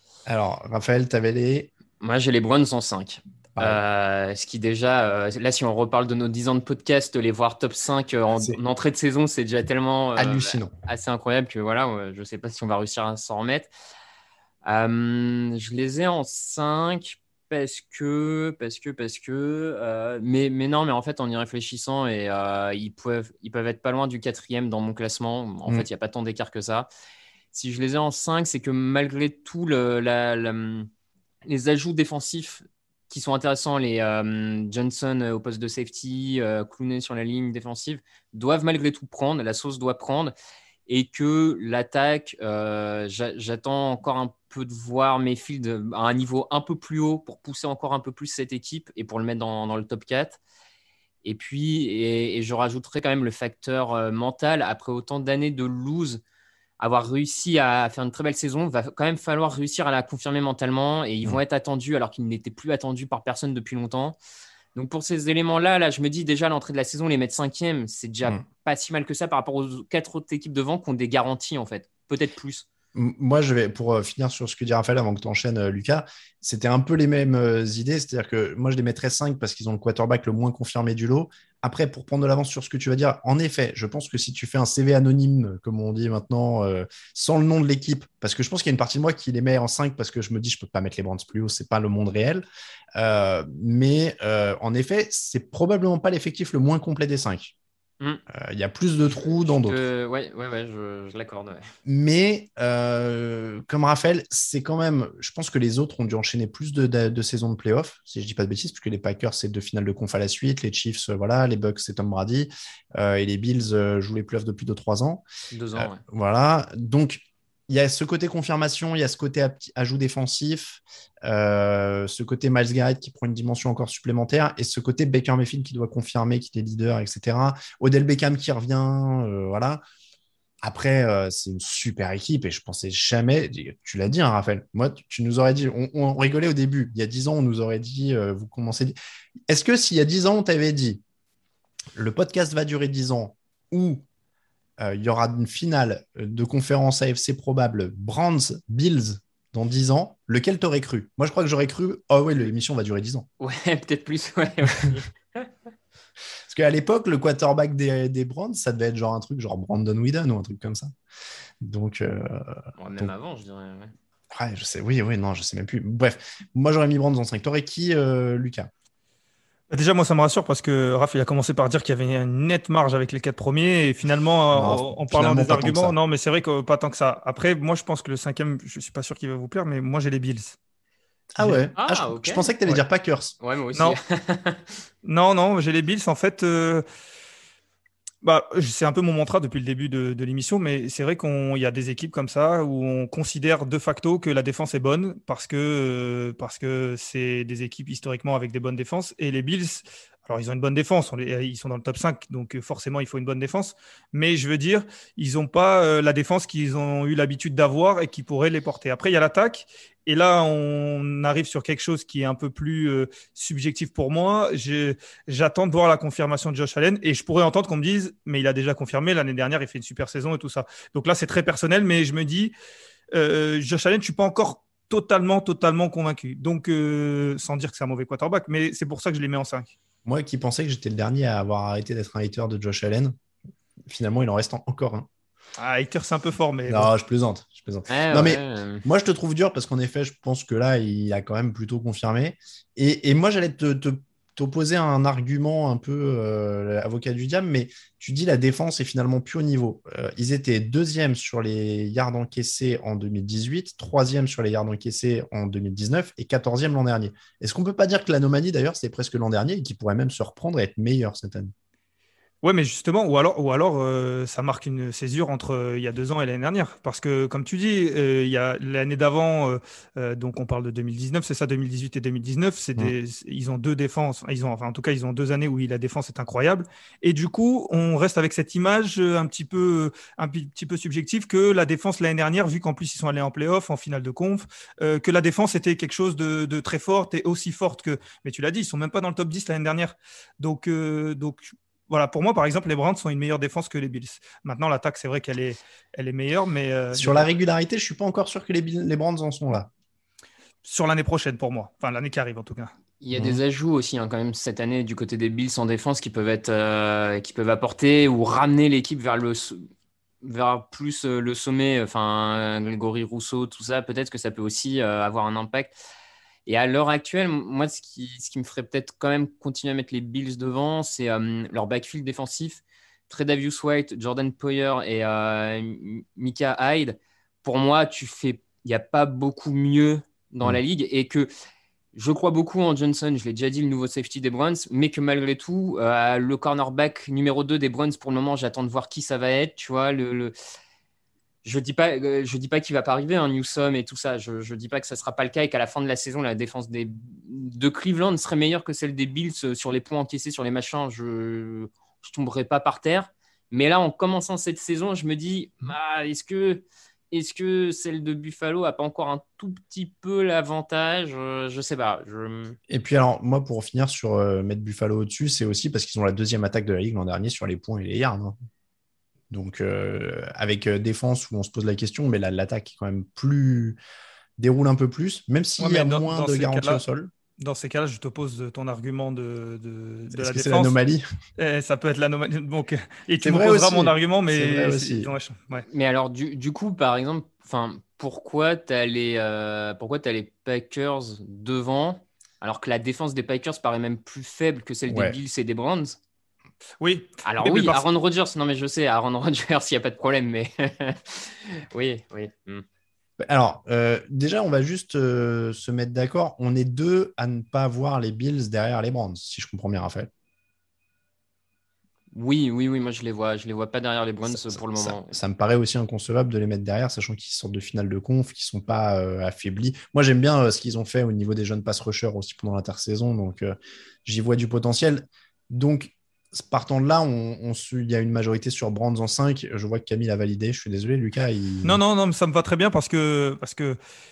Alors, Raphaël, t'avais les. Moi, j'ai les Browns en 5. Pareil. Euh, ce qui déjà, euh, là, si on reparle de nos 10 ans de podcast, les voir top 5 euh, en, entrée de saison, c'est déjà tellement Hallucinant. assez incroyable que voilà, je ne sais pas si on va réussir à s'en remettre. Je les ai en 5 parce que, parce que, parce que, mais, mais non, mais en fait, en y réfléchissant, et, ils, peuvent, ils peuvent être pas loin du quatrième dans mon classement. En Mm. fait, il n'y a pas tant d'écart que ça. Si je les ai en 5, c'est que malgré tout, la- les ajouts défensifs qui sont intéressants, les euh, Johnson euh, au poste de safety, euh, Clooney sur la ligne défensive, doivent malgré tout prendre, la sauce doit prendre, et que l'attaque, euh, j'a- j'attends encore un peu de voir Mayfield à un niveau un peu plus haut pour pousser encore un peu plus cette équipe et pour le mettre dans, le top 4. Et puis, et, je rajouterai quand même le facteur mental, après autant d'années de lose, avoir réussi à faire une très belle saison, va quand même falloir réussir à la confirmer mentalement et ils Mm. vont être attendus alors qu'ils n'étaient plus attendus par personne depuis longtemps. Donc pour ces éléments-là, là, je me dis déjà l'entrée de la saison, les mettre cinquième, c'est déjà Mm. pas si mal que ça par rapport aux quatre autres équipes devant qui ont des garanties en fait, peut-être plus. Moi, je vais, pour euh, finir sur ce que dit Raphaël avant que tu enchaînes, Lucas, c'était un peu les mêmes euh, idées. C'est-à-dire que moi, je les mettrais 5 parce qu'ils ont le quarterback le moins confirmé du lot. Après, pour prendre de l'avance sur ce que tu vas dire, en effet, je pense que si tu fais un CV anonyme, comme on dit maintenant, euh, sans le nom de l'équipe, parce que je pense qu'il y a une partie de moi qui les met en 5 parce que je me dis, je peux pas mettre les Brands plus haut, c'est pas le monde réel. Euh, mais euh, en effet, c'est probablement pas l'effectif le moins complet des 5. Mm. Il y a plus de trous dans d'autres. Euh, ouais, ouais, ouais, je, je l'accorde. ouais. Mais euh, comme Raphaël, c'est quand même. Je pense que les autres ont dû enchaîner plus de, de, de saisons de playoffs, si je dis pas de bêtises, puisque les Packers, c'est deux finales de conf à la suite. Les Chiefs, euh, voilà. Les Bucks, c'est Tom Brady. Euh, et les Bills euh, jouent les playoffs depuis 2-3 ans. Deux ans, Euh, ouais. Voilà. Donc, il y a ce côté confirmation, il y a ce côté ajout défensif, euh, ce côté Miles Garrett qui prend une dimension encore supplémentaire, et ce côté Baker Mayfield qui doit confirmer qu'il est leader, etc. Odell Beckham qui revient, euh, voilà. Après, euh, c'est une super équipe et je pensais jamais, tu l'as dit, hein, Raphaël, moi, tu, nous aurais dit, on, rigolait au début, il y a 10 ans, on nous aurait dit, vous commencez. Est-ce que s'il y a 10 ans, on t'avait dit, le podcast va durer 10 ans ou euh, il y aura une finale de conférence AFC probable, Brands, Bills, dans 10 ans, lequel t'aurais cru? Moi, je crois que j'aurais cru, oh ouais, l'émission va durer 10 ans. Ouais, peut-être plus. Ouais, ouais. Parce qu'à l'époque, le quarterback des, des Browns, ça devait être genre un truc genre Brandon Whedon ou un truc comme ça. Donc, euh, même Donc- avant, je dirais. ouais. ouais, je sais, oui, oui, non, je sais même plus. Bref, moi j'aurais mis Browns en 5. T'aurais qui, euh, Lucas? Déjà, moi, ça me rassure parce que Raph, il a commencé par dire qu'il y avait une nette marge avec les quatre premiers. Et finalement, Non, en, en parlant finalement, des arguments, non, mais c'est vrai que pas tant que ça. Après, moi, je pense que le cinquième, je suis pas sûr qu'il va vous plaire, mais moi, j'ai les Bills. Ah ouais Ah, je, ok. je pensais que t'allais Ouais. dire Packers. Ouais, moi aussi. Non. Non, non, j'ai les Bills. En fait, euh, bah, c'est un peu mon mantra depuis le début de, l'émission, mais c'est vrai qu'il y a des équipes comme ça où on considère de facto que la défense est bonne parce que euh, parce que c'est des équipes historiquement avec des bonnes défenses. Et les Bills, alors ils ont une bonne défense, ils sont dans le top 5, donc euh, forcément il faut une bonne défense. Mais je veux dire, ils n'ont pas euh, la défense qu'ils ont eu l'habitude d'avoir et qui pourrait les porter. Après, il y a l'attaque. Et là, on arrive sur quelque chose qui est un peu plus euh, subjectif pour moi. J'attends de voir la confirmation de Josh Allen et je pourrais entendre qu'on me dise, mais il a déjà confirmé l'année dernière, il fait une super saison et tout ça. Donc là, c'est très personnel, mais je me dis, euh, Josh Allen, je suis pas encore totalement, totalement convaincu. Donc, euh, sans dire que c'est un mauvais quarterback, mais c'est pour ça que je les mets en 5. Moi qui pensais que j'étais le dernier à avoir arrêté d'être un hater de Josh Allen, finalement il en reste encore un. Ah, hater, c'est un peu fort, mais Non, je plaisante. Je plaisante. Ouais, Non, ouais, mais- Moi, je te trouve dur parce qu'en effet, je pense que là, il a quand même plutôt confirmé. Et, et moi, j'allais te, te- t'opposer un argument un peu euh, avocat du diable, mais tu dis la défense est finalement plus au niveau. Euh, ils étaient deuxième sur les yards encaissés en 2018, troisième sur les yards encaissés en 2019 et quatorzième l'an dernier. Est-ce qu'on peut pas dire que l'anomalie, d'ailleurs, c'est presque l'an dernier et qu'il pourrait même se reprendre et être meilleur cette année? Ouais, mais justement, ou alors, ou alors euh, ça marque une césure entre euh, il y a deux ans et l'année dernière. Parce que, comme tu dis, euh, il y a l'année d'avant, euh, euh, donc on parle de 2019, c'est ça, 2018 et 2019, c'est des, ils ont deux défenses, ils ont, enfin, en tout cas, ils ont deux années où la défense est incroyable. Et du coup, on reste avec cette image un petit peu, un petit peu subjective que la défense l'année dernière, vu qu'en plus ils sont allés en playoff, en finale de conf, euh, que la défense était quelque chose de, de très forte et aussi forte que, mais tu l'as dit, ils sont même pas dans le top 10 l'année dernière. Donc, euh, donc voilà, pour moi, par exemple, les Browns sont une meilleure défense que les Bills. Maintenant, l'attaque, c'est vrai qu'elle est, elle est meilleure, mais euh, Sur la régularité, je suis pas encore sûr que les, les Brands en sont là. sur l'année prochaine pour moi. Enfin, l'année qui arrive en tout cas. Il y a Mhm. des ajouts aussi hein, quand même cette année du côté des Bills en défense qui peuvent être euh, qui peuvent apporter ou ramener l'équipe vers le vers plus euh, le sommet. Enfin, Grégory Rousseau, tout ça, peut-être que ça peut aussi euh, avoir un impact. Et à l'heure actuelle, moi, ce qui, ce qui me ferait peut-être quand même continuer à mettre les Bills devant, c'est euh, leur backfield défensif. Tredavious White, Jordan Poyer et euh, Mika Hyde. Pour moi, tu fais, il n'y a pas beaucoup mieux dans Mm. la ligue et que je crois beaucoup en Johnson, je l'ai déjà dit, le nouveau safety des Browns, mais que malgré tout, euh, le cornerback numéro 2 des Browns, pour le moment, j'attends de voir qui ça va être. Tu vois, le, le- je dis pas, euh, je dis pas qu'il va pas arriver, un Newsom et tout ça. Je, je dis pas que ça sera pas le cas et qu'à la fin de la saison, la défense des, de Cleveland serait meilleure que celle des Bills euh, sur les points encaissés, sur les machins. Je, je tomberai pas par terre. Mais là, en commençant cette saison, je me dis, ah, est-ce que est-ce que celle de Buffalo a pas encore un tout petit peu l'avantage? Euh, Je sais pas. Et puis alors, moi, pour finir sur euh, mettre Buffalo au-dessus, c'est aussi parce qu'ils ont la deuxième attaque de la ligue l'an dernier sur les points et les yards. Hein. Donc, euh, avec défense où on se pose la question, mais l'attaque est quand même plus déroule un peu plus, même s'il y a moins de garanties au sol. Dans ces cas-là, je t'oppose ton argument de, de, de la défense. C'est l'anomalie? Eh, ça peut être l'anomalie. Donc, et tu m'opposeras mon argument, mais aussi. Ouais. Mais alors, du, du, coup, par exemple, pourquoi tu as, les, euh, as les Packers devant, alors que la défense des Packers paraît même plus faible que celle des Bills et des Browns? Oui. Alors oui, Aaron Rodgers, non mais je sais, Aaron Rodgers, il n'y a pas de problème, mais oui, oui. Hmm. Alors, euh, déjà, on va juste euh, se mettre d'accord. On est deux à ne pas voir les Bills derrière les Browns, si je comprends bien, Raphaël. Oui, oui, oui, moi je les vois, je les vois pas derrière les Browns pour le moment. Ça, me paraît aussi inconcevable de les mettre derrière, sachant qu'ils sortent de finale de conf, qu'ils sont pas euh, affaiblis. Moi j'aime bien ce qu'ils ont fait au niveau des jeunes pass rushers aussi pendant l'intersaison, donc j'y vois du potentiel. Donc partant de là, on, il y a une majorité sur Brands en 5. Je vois que Camille a validé. Je suis désolé, Lucas. Non, non, non, ça me va très bien parce que, parce que